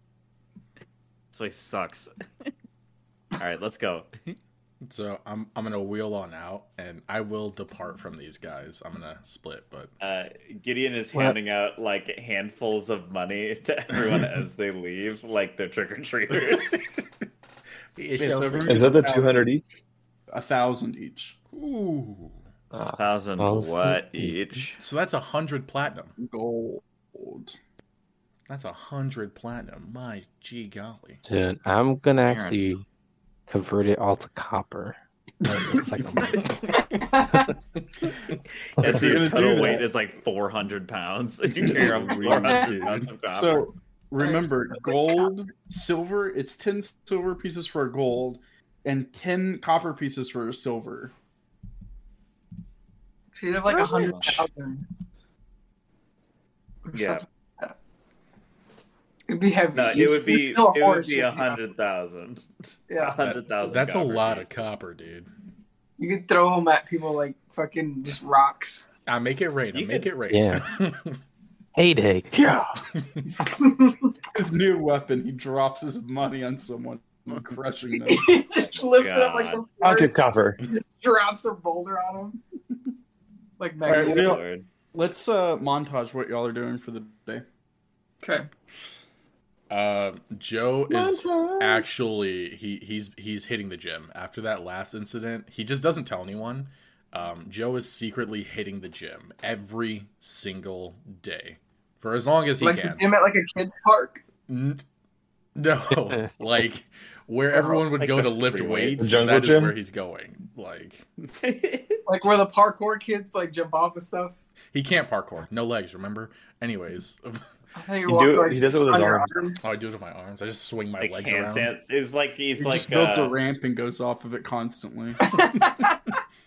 this place sucks. All right, let's go. So I'm I'm gonna wheel on out and I will depart from these guys. I'm gonna split, but Uh, Gideon is What? handing out like handfuls of money to everyone as they leave, like they're trick or treaters. Yeah, so if Is we- that the Uh, 200 each? A thousand each Ooh. Ah, Thousand Well, what it's- each? So that's a hundred platinum. gold. That's a hundred platinum. My gee golly. dude, I'm going to actually convert it all to copper. It's like a- That's you're gonna your do total that- weight is like four hundred pounds. You carry around Jesus, 400 dude. pounds of copper. So remember, Alright, so- gold, silver. It's ten silver pieces for a gold, and ten copper pieces for a silver. See, they have like a Really? hundred thousand. Yeah. It'd be heavy. no, it You- would be you know, it would horse be would a hundred thousand. A Yeah, hundred thousand. That's a copper lot pieces. of copper, dude. you could throw them at people like fucking just rocks. I Ah, make it rain. I You make it rain. Yeah. Heyday. Yeah. His new weapon. He drops his money on someone, crushing them. he just lifts it up like a Oh God. Pocket copper. drops a boulder on him. Like right, Magneto. we don't- Lord. Let's uh, montage what y'all are doing for the day. Okay. Uh, Joe is actually he he's he's hitting the gym after that last incident. He just doesn't tell anyone. Um, Joe is secretly hitting the gym every single day for as long as he like can. him at like a kids park. N- No, Oh, like where everyone would Like go the to lift freeway. weights, that is Jungle gym? where he's going. Like Like where the parkour kids like jump off of stuff. he can't parkour, no legs. Remember? Anyways, oh, I thought you He, walk do, like he does it with on his your arm. arms. I do it with my arms. I just swing my like legs around. handstands. It's like he's He like just built uh, a ramp and goes off of it constantly.